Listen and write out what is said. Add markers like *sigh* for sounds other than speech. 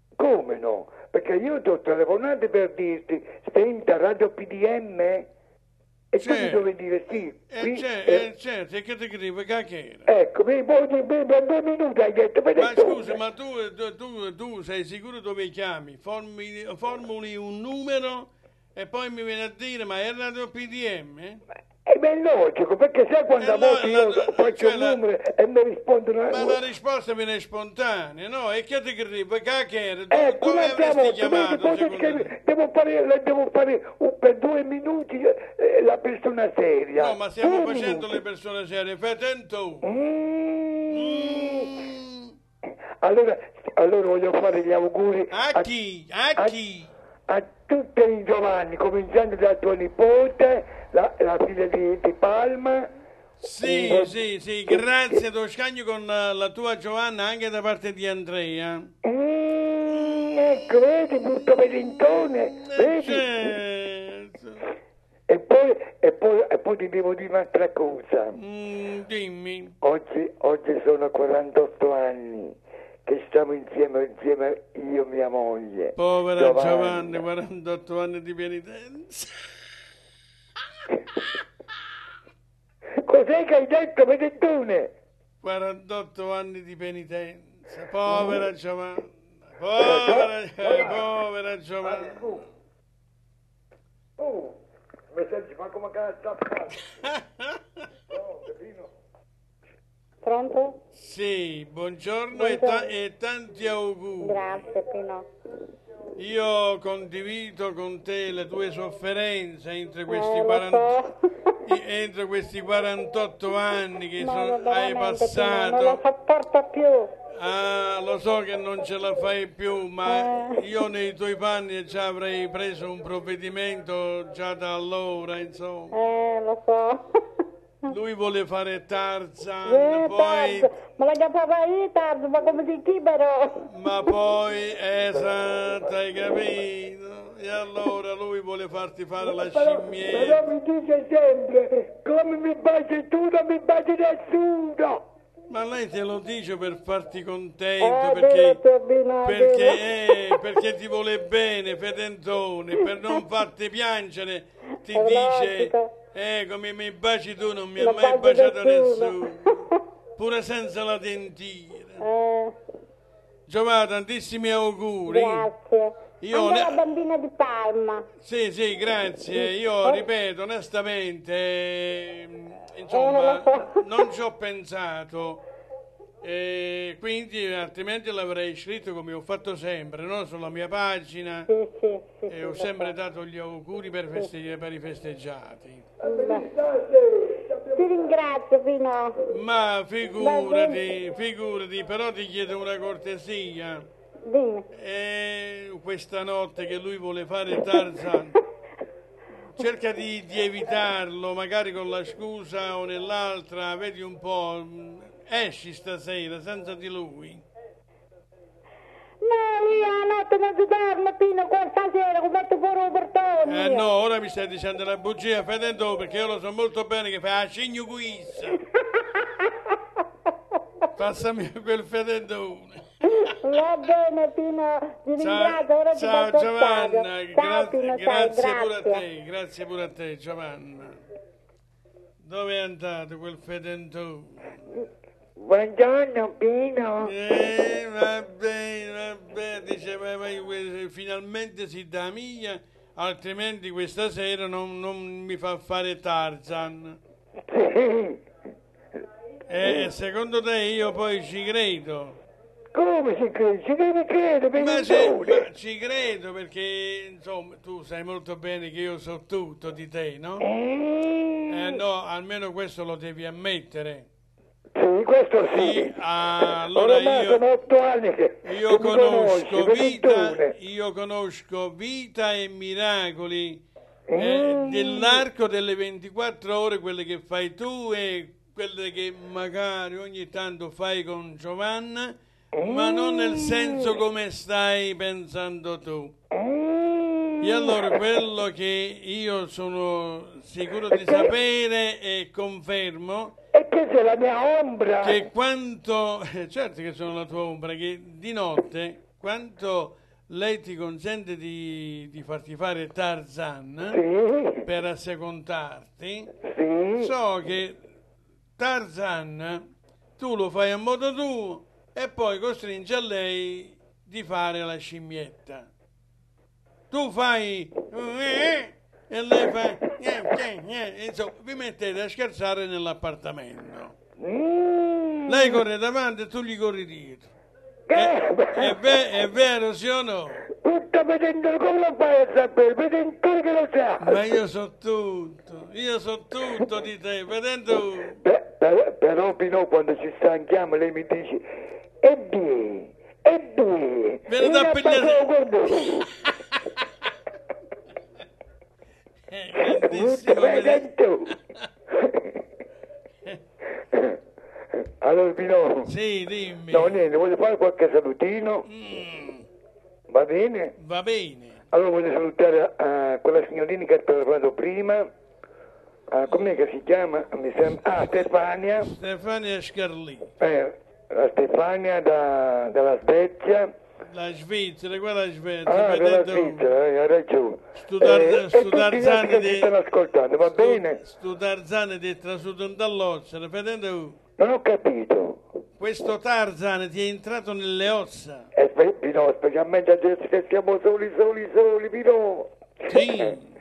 Come no? Perché io ti ho telefonato per dirti, senta Radio PDM? E tu mi Certo. dovevi dire sì. E qui, c'è, eh, eh, certo, e che ti scrive cacchera? Ecco, mi vuoi dire per due minuti hai detto, Ma scusa, ma tu, tu, tu- tu sei sicuro dove chiami? Formuli, formuli un numero e poi mi viene a dire, ma è Radio PDM? E beh, è logico, perché sai Eh, no, volte io no, faccio cioè un la- numero e mi rispondono... Ma la risposta viene spontanea, no? E che ti scrive? Cacchera, tu, Ecco, dove attimo, avresti vedi, chiamato? te? devo fare, devo fare per due minuti eh, la persona seria. No, ma stiamo Due facendo minuti. le persone serie, fai attento. Mm. Mm. Allora, allora voglio fare gli auguri A chi? A chi? A tutti i Giovanni, cominciando da tua nipote, la, la figlia di, di Palma. Sì, Eh, sì, sì, grazie Toscagno con la, la tua Giovanna anche da parte di Andrea. Mm, ecco, vedi, brutto pedintone, Eh, vedi? certo. E poi, e, poi, e poi ti devo dire un'altra cosa. Mm, dimmi. Oggi, oggi sono 48 anni che stiamo insieme, insieme io e mia moglie. Povera Giovanna, 48 anni di penitenza. Cos'è che hai detto, Vedettone? 48 anni di penitenza. Povera Giovanna. Povera, eh, povera Giovanna. Oh, mi senti, ma come cazzo a fare? *laughs* Oh, Pepino. Pronto? Sì, buongiorno e, ta- e tanti auguri. Grazie Pino. Io condivido con te le tue sofferenze entro questi, Eh, lo 40 so. entro questi 48 anni che No, sono- no, hai veramente, Pino, non lo passato. sopporto più. Ah, lo so che non ce la fai più, ma Eh. io nei tuoi panni già avrei preso un provvedimento già da allora, insomma. Eh, lo so. Lui vuole fare Tarzan, Eh, poi... Ma la chiamava io tardi, ma come ti chi però? Ma poi, esatto, hai capito? E allora lui vuole farti fare la Però, scimmietta. però mi dice sempre, come mi baci tu non mi baci nessuno. Ma lei te lo dice per farti contento, Eh, perché, Bino, perché, eh, perché ti vuole bene, fedentone, per non *laughs* farti piangere ti dice. Eh, come mi baci tu non mi ha Non mai baciato nessuno. *laughs* pure senza la dentiera. Eh, Giovanna, tantissimi auguri. grazie. Io ne- la bambina di Palma. Sì, sì, grazie. Io ripeto onestamente, ehm, insomma, Eh, lo so. non ci ho pensato. E quindi altrimenti l'avrei scritto come ho fatto sempre, no? sulla mia pagina Sì, sì, sì. e ho sempre dato gli auguri per, feste- per i festeggiati. Ti ringrazio, Pino. Ma figurati, figurati, però ti chiedo una cortesia. Dimmi. E questa notte che lui vuole fare Tarzan, *laughs* cerca di, di evitarlo, magari con la scusa o nell'altra, vedi un po', mh, esci stasera senza di lui. No, io la notte non si dorme, Pino, questa sera, come metto fuori un portone. Eh no, ora mi stai dicendo la bugia, Fedendo, perché io lo so molto bene che fai a cigno quissa. *laughs* Passami quel fedendone. Va bene, Pino, ti ringrazio, ora ti ciao porto Giovanna, a casa. gra- Ciao, Pino, ciao, grazie pure a grazie. te, grazie pure a te Giovanna. Dove è andato quel fedendone? Buongiorno Pino. Eh, va bene, va bene, diceva, ma eh, finalmente si dà mia, altrimenti questa sera non, non mi fa fare Tarzan. E secondo te io poi ci credo? Come si crede? Ci deve credere, Ma, sì, Benedone. ma ci credo perché insomma tu sai molto bene che io so tutto di te, no? Eh, Eh no, almeno questo lo devi ammettere. Sì, questo sì. Sì, ah, allora Ormai io- sono otto anni che, Io che mi conosci, conosco vita, io conosco vita e miracoli eh, Mm. dell'arco delle 24 ore, quelle che fai tu e quelle che magari ogni tanto fai con Giovanna, ma non nel senso come stai pensando tu. E allora quello che io sono sicuro di sapere e confermo E che sei la mia ombra? che quanto, *laughs* certo che sono la tua ombra, che di notte, quanto lei ti consente di, di farti fare Tarzan Sì, per assecondarti, sì. so che Tarzan tu lo fai a modo tuo e poi costringi a lei di fare la scimmietta. Tu fai eh, e lei fa eh, eh, insomma, vi mettete a scherzare nell'appartamento. Mm. Lei corre davanti e tu gli corri dietro. Che- È, ve- è vero, sì o no? Tutto vedendo come lo fai a sapere? Vedi ancora che lo sai. Ma io so tutto, io so tutto di te, vedendo... Però, però Pino quando ci stanchiamo lei mi dice e due, e due. Vieni da Io pigliare- *laughs* Tutto vedi? vedendo. Allora Pino, Sì, dimmi. no niente, voglio fare qualche salutino, Mm, va bene? va bene. Allora voglio salutare eh, quella signorina che ha parlato prima, eh, com'è che si chiama? Mi sembra, ah, Stefania, Stefania Scarlì, eh, la Stefania da- dalla Svezia, la Svizzera, quella Svezia, ah, dalla vedendo... Svizzera, eh, hai ragione. Stu Tar- Eh, stu tutti gli altri Tarzani che di- stanno ascoltando, va bene? Stu Tarzan ti è trasuto dall'ossa, vedendo... Non ho capito. Questo Tarzan ti è entrato nelle ossa. E spe- Pino, specialmente adesso che siamo soli, soli, soli, Pino. Sì.